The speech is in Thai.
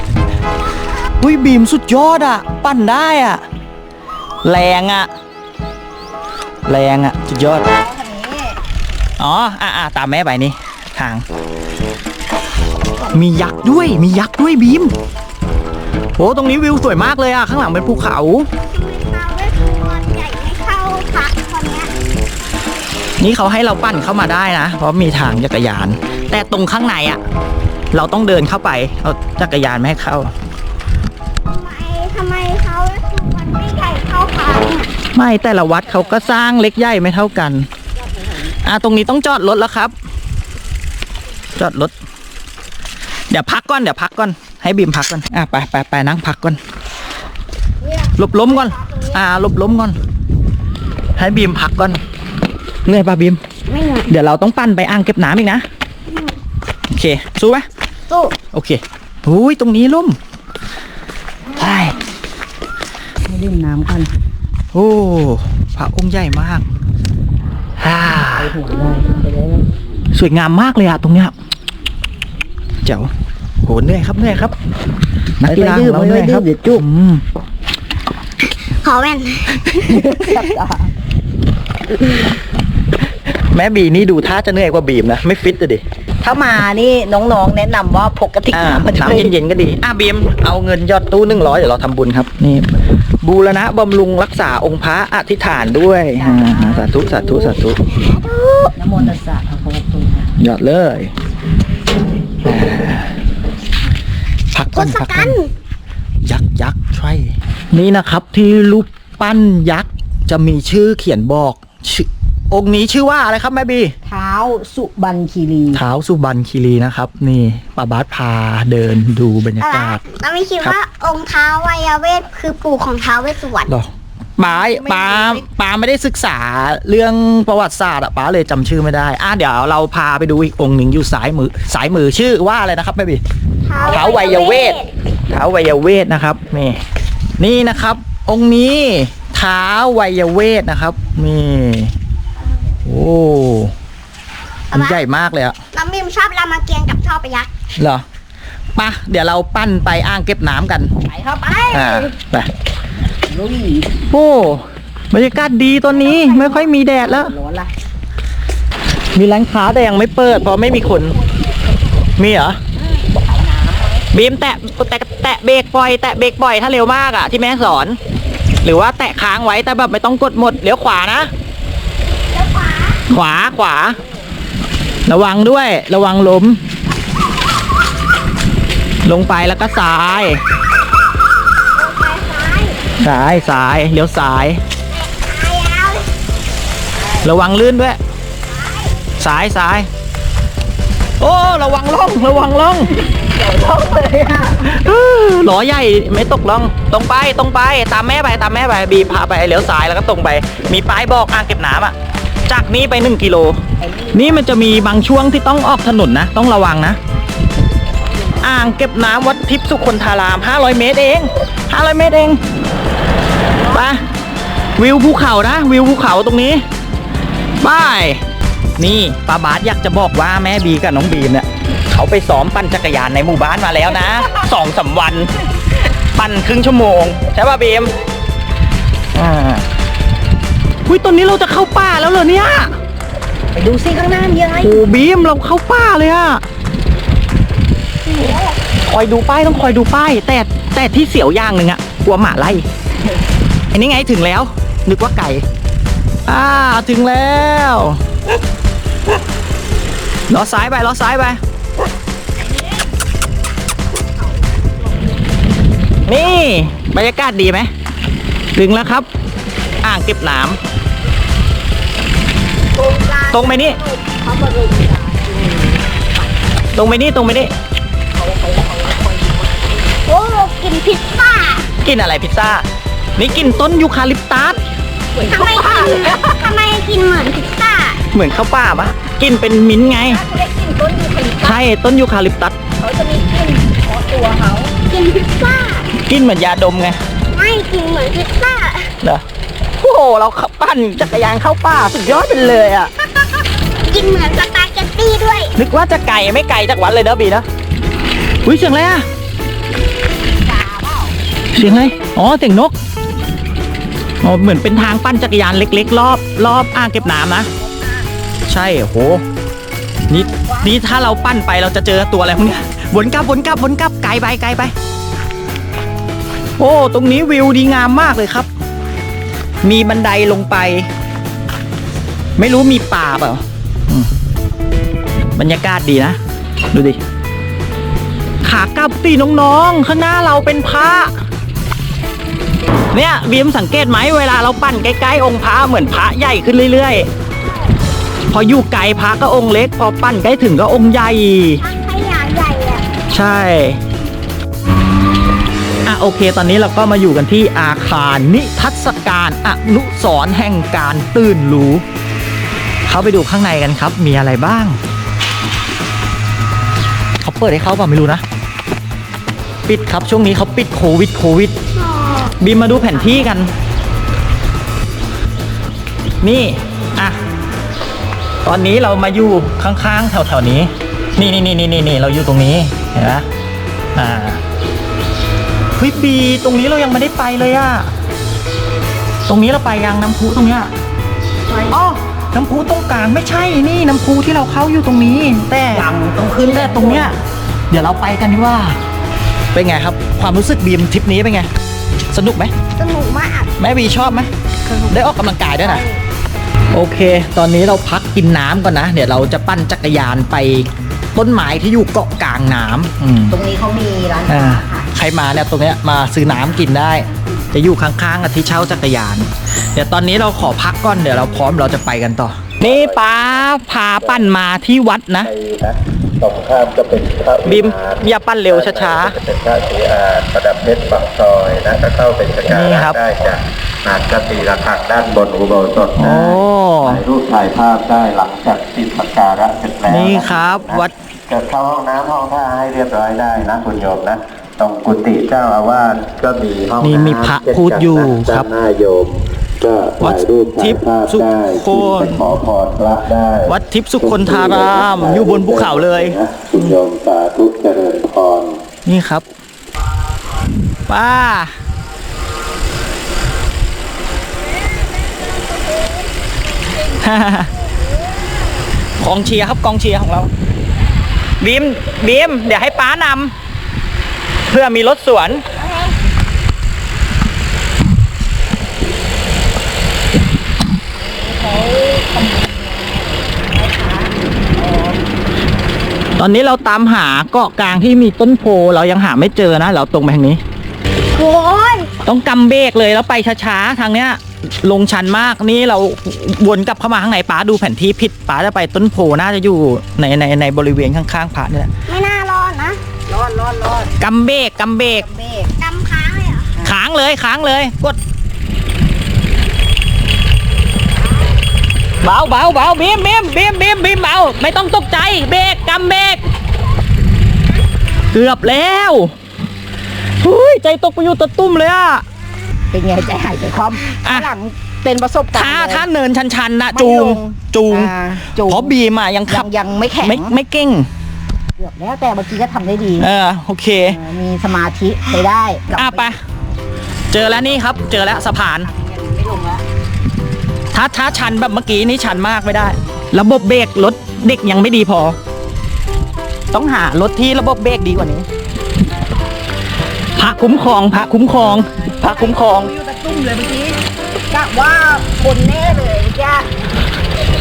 อุ้ยบีมสุดยอดอะ ปั้นได้อะ แรงอะ แรงอะ สุดยอด คันนี้อ๋อ อะอะตามแม่ไปนี่ทาง มียักษ์ด้วย มียักษ์ด้วยบีม โอ้ ตรงนี้วิวสวยมากเลยอะ ข้างหลังเป็นภูเขา นี่เขาให้เราปั้นเข้ามาได้นะ เพราะมีทางจักรยาน แต่ตรงข้างในอะเราต้องเดินเข้าไปเอาจักรยานไม่ให้เข้า ทำไมทำไมเขาคนไม่ใหญ่เข้าพักไม่แต่ละวัดเขาก็สร้างเล็กใหญ่ไม่เท่ากัน อะตรงนี้ต้องจอดรถแล้วครับ จอดรถ เดี๋ยวพักก่อนเดี๋ยวพักก่อนให้บีมพักก่อนอะไปไปไปนั่งพักก่อนหลบล้มก่อน อ่าหลบล้มก่อน ให้บีมพักก่อน เหนื่อยป่ะบีม ไม่เหนื่อยเดี๋ยวเราต้องปั้นไปอ่างเก็บน้ำอีกนะ โอเค สู้ไหมสู้โอเคอุ้ยตรงนี้ลุ่มใช่ให้ดื่มน้ำกันโอ้พระองค์ใหญ่มากฮ่าหัวได้ไปเลยสวยงามมากเลยอะตรงเนี้ยเจ๋วโหเหนื่อยครับเหนื่อยครับนักกีฬาของเราเหนื่อยครับเดี๋ยวจุ๊บอืมขอแว่น แม่บีนี่ดูท่าจะเหนื่อยกว่าบีมนะ ไม่ฟิตเลยดิถ้ามานี่น้องๆ แนะนำว่าพกกระติกอ่าน้ำมาด้วยน้ำเย็นๆก็ดี อะบีมเอาเงินยอดตู้หนึ่งร้อยเดี๋ยวเราทำบุญครับ นี่ บูรณะบำรุงรักษาองค์พระอธิษฐานด้วยอ่าสาธุสาธุสาธุน้ำมนต์ตัสสะพระพุทธเจ้ายอดเลยอ่าพักกก่อนดสพักก่กัอนนยักษ์ยักษ์ใช่นี่นะครับที่รูปปั้นยักษ์จะมีชื่อเขียนบอกชื่อ องค์นี้ชื่อว่าอะไรครับแม่บี เท้าสุบันคีรีเท้าสุบันคีรีนะครับ นี่ป้าบาสพาเดินดูบรรยากาศเราไม่คิดว่าองค์ท้าวไวยเวทคือปู่ของท้าวเวสสุวรรณหรอป้าป้าป้าไม่ได้ศึกษาเรื่องประวัติศาสตร์อะป้าเลยจำชื่อไม่ได้ อะเดี๋ยวเราพาไปดูอีกองค์หนึ่งอยู่ซ้ายมือซ้ายมือชื่อว่าอะไรนะครับแม่บีท้าวไวยเวทท้าวไวยเวทนะครับนี่นี่นะครับ องค์นี้ท้าวไวยเวทนะครับนี่ โอ้มันใหญ่มากเลยอะน้องบิมชอบรามเกียรติ์กับชอบไปยักษ์เหรอปะเดี๋ยวเราปั้นไปอ่างเก็บน้ำกัน ไปเข้าไปอ่าไปลุยโอ้บรรยากาศดีตอนนี้ไม่ค่อยมีแดดแล้ว ร้อนละมีร้านค้าแต่ยังไม่เปิดเพราะไม่มีคน มีเหรอบีมแตะแตะแตะเบรกปล่อยแตะเบรกปล่อยถ้าเร็วมากอะที่แม่สอน หรือว่าแตะค้างไว้แต่แบบไม่ต้องกดหมดเลี้ยวขวานะแล้ว ขวาขวาขวา ระวังด้วย ระวังล้ม ลงไปแล้วก็ซ้ายไปซ้ายซ้ายซ้ายเลี้ยวซ้ายซ้ายยาวระวังลื่นด้วยซ้ายซ้าย โอ้ ระวังล่อง ระวังล่องท้องเลยอะอื้อหลอใหญ่ไม่ตกล่อง ตรงไป ตรงไป ตามแม่ไป ตามแม่ไป บีบพาไป เลี้ยวซ้ายแล้วก็ตรงไป มีป้ายบอกอ่างเก็บน้ำอะ จากนี้ไป 1 กิโล นี่มันจะมีบางช่วงที่ต้องออกถนนนะ ต้องระวังนะ อ่างเก็บน้ำวัดทิพย์สุคนธาราม 500 เมตรเอง 500 เมตรเองไปวิวภูเขานะ วิวภูเขาตรงนี้บายนี่ป้าบาสอยากจะบอกว่าแม่บีกับน้องบีมเนี่ยเขาไปซ้อมปั่นจักรยานในหมู่บ้านมาแล้วนะสองสามวัน ปั่นครึ่งชั่วโมง ใช่ป่ะบีมอ่า อุ้ยตอนนี้เราจะเข้าป่าแล้วเหรอเนี่ยไปดูซิข้างหน้ามีอะไรโอ้บีมเราเข้าป่าเลยอะคอยดูป้ายต้องคอยดูป้าย แต่แต่ที่เสียวอย่างหนึ่งอะกลัวหมาไล่อันนี้ไงถึงแล้ว นึกว่าไก่ อ่าถึงแล้วล้อซ้ายไปล้อซ้ายไป นี่ บรรยากาศดีไหม ถึงแล้วครับ อ่างเก็บน้ำ ตรงไปนี่เขามารุมกันตรงไปนี่ตรงไปนี่โอ้กินพิซซ่ากินอะไรพิซซ่า นี่กินต้นยูคาลิปตัส ทำไมกินทำไมกินเหมือนพิซซ่าเหมือนข้าวป่าปะกินเป็นมิ้นท์ไงถ้าเขาได้กลินต้นยูคาลิปตัสใช่ต้นยูคาลิปตัส เขาจะมีกลิ่นเฉพาะตัวเขากินพิซซ่ากินเหมือนยาดมไงไม่กินเหมือนพิซซ่า เหรอโอ้โหเราขับปั้นจักรยานเข้าป่าสุดยอดไปเลยอะ กินเหมือนสปาเกตตี้ด้วย นึกว่าจะไก่ไม่ไก่จากวัดเลยเด้อบีนะอุ้ยเสียงอะไรอะ เสียงอะไร อ๋อเสียงนก อ๋อเหมือนเป็นทางปั้นจักรยานเล็ก ๆ รอบ รอบอ่างเก็บน้ำนะ ใช่โอ้โห นี่นี่ถ้าเราปั้นไปเราจะเจอตัวอะไรพวกเนี้ยวนกลับวนกลับวนกลับไกลไปไกลไป โอ้ ตรงนี้วิวดีงามมากเลยครับ มีบันไดลงไป ไม่รู้มีป่าเปล่าอืมบรรยากาศดีนะ ดูดิ ขากลับตีน้องๆ ข้างหน้าเราเป็นพระ เนี่ยบีมสังเกตไหมเวลาเราปั้นใกล้ๆองค์พระเหมือนพระใหญ่ขึ้นเรื่อยๆ พออยู่ไกลพระก็องค์เล็ก พอปั้นใกล้ถึงก็องค์ใหญ่ทางขยะใหญ่อะใช่ อะโอเค ตอนนี้เราก็มาอยู่กันที่อาคารนิทรรศการอนุสรแห่งการตื่นรู้เข้าไปดูข้างในกันครับ มีอะไรบ้างเขาเปิดให้เข้าป่าไม่รู้นะ ปิดครับช่วงนี้เขาปิดโควิดโควิดบีมมาดูแผนที่กัน นี่อะตอนนี้เรามาอยู่ข้างๆแถวๆนี้ นี่นี่นี่นี่นี่เราอยู่ตรงนี้เห็นไหมอ่า เฮ้ยบีตรงนี้เรายังไม่ได้ไปเลยอะตรงนี้เราไปยังน้ำพุตรงเนี้ยอ๋อน้ำพุตรงกลางไม่ใช่นี่น้ำพุที่เราเข้าอยู่ตรงนี้ แต่ยังต้องขึ้นแต่ตรงเนี้ย เดี๋ยวเราไปกันดีกว่า เป็นไงครับ ความรู้สึกบีมทริปนี้เป็นไง สนุกไหมสนุกมากแม่วีชอบไหมได้ออกกำลังกายด้วยนะโอเค ตอนนี้เราพักกินน้ำก่อนนะ เดี๋ยวเราจะปั้นจักรยานไปต้นไม้ที่อยู่เกาะกลางน้ำอืมตรงนี้เขามีร้านอ่าค้าค่ะ ใครมาเนี่ยตรงเนี้ยมาซื้อน้ำกินได้ จะอยู่ข้างๆกับที่เช่าจักรยาน เดี๋ยวตอนนี้เราขอพักก่อนเดี๋ยวเราพร้อมเราจะไปกันต่อ นี่ป้าพาปั้นมาที่วัดนะไทยนะตรงข้ามก็เป็นพระบิมวิหารอย่าปั้นเร็วช้าๆเป็นพระศรีอานประดับเพชรปักซอยนะก็เข้าเป็นสกานี่ระครับได้จากหาดกติระฆังด้านบนอุโบสถโอ้ได้ถ่ายรูปถ่ายภาพได้หลังจากติดสกการะเสร็จแล้วนี่ครับนะวัดจะเข้าห้องน้ำห้องท่าให้เรียบร้อยได้นะคุณโยมนะ ตรงกุฏิเจ้าอาวาสก็มีห้องนี่น้ำมีพระเช่นกันนพูดอยู่ด้านครับหน้าโยมก็ถ่ายรูปถ่ายภาพวัดทิพย์สุได้โคนขึ้นไปขอพรพระได้ วัดทิพย์สุคนธารามอยู่บนภูเขาเลยคุณโยมสาธุเจริญพรนี่ครับ ป้า กองเชียร์ครับกองเชียร์ของเราบีมบีมเดี๋ยวให้ป้านำ เพื่อมีรถสวน ตอนนี้เราตามหาเกาะกลางที่มีต้นโพเรายังหาไม่เจอนะ เราตรงไปทางนี้ โอ้ยต้องกำเบรกเลยแล้วไปช้าๆ ทางเนี้ย ลงชันมากนี่เราวนกลับเข้ามาข้างในป้าดูแผนที่ผิดป้าจะไปต้นโพน่าจะอยู่ในในในบริเวณข้างๆพระเนี่ยไม่น่ารอดนะ รอดรอดรอดกำเบรกกำเบรกเบรกกำค้างเลยเหรอค้างเลยค้างเลยกดเบาเบาเบาบีมบีมบีมบีมบีมเบาไม่ต้องตกใจเบรกกำเบรกเกือบแล้วหุยใจตกไปอยู่ตะตุ่มเลยอะเป็นไงใจหายใจคว่อะำหลังเป็นประสบการณ์ถ้าเลย ถ้าเนินชันๆนะไม่จูงลงจูงอ่าจูง เพราะบีมอะยังยัขับงยังไม่แข็งไม่ไม่เก่ง เกือบแล้วแต่เมื่อกี้ก็ทำได้ดีเออโอเคเออมีสมาธิใช้ได้กลับอะไปเจอแล้วนี่ครับ เจอแล้วสะพาน ไม่ลงแล้วถ้าถ้าชันแบบเมื่อกี้นี่ชันมากไม่ได้ ระบบเบรกรถเด็กยังไม่ดีพอ ต้องหารถที่ระบบเบรกดีกว่านี้พระคุ้มครองพระคุ้มครองพระคุ้มครอง อยู่ตะตุ้มเลยเมื่อกี้กะว่าคนแน่เลยจ้ะ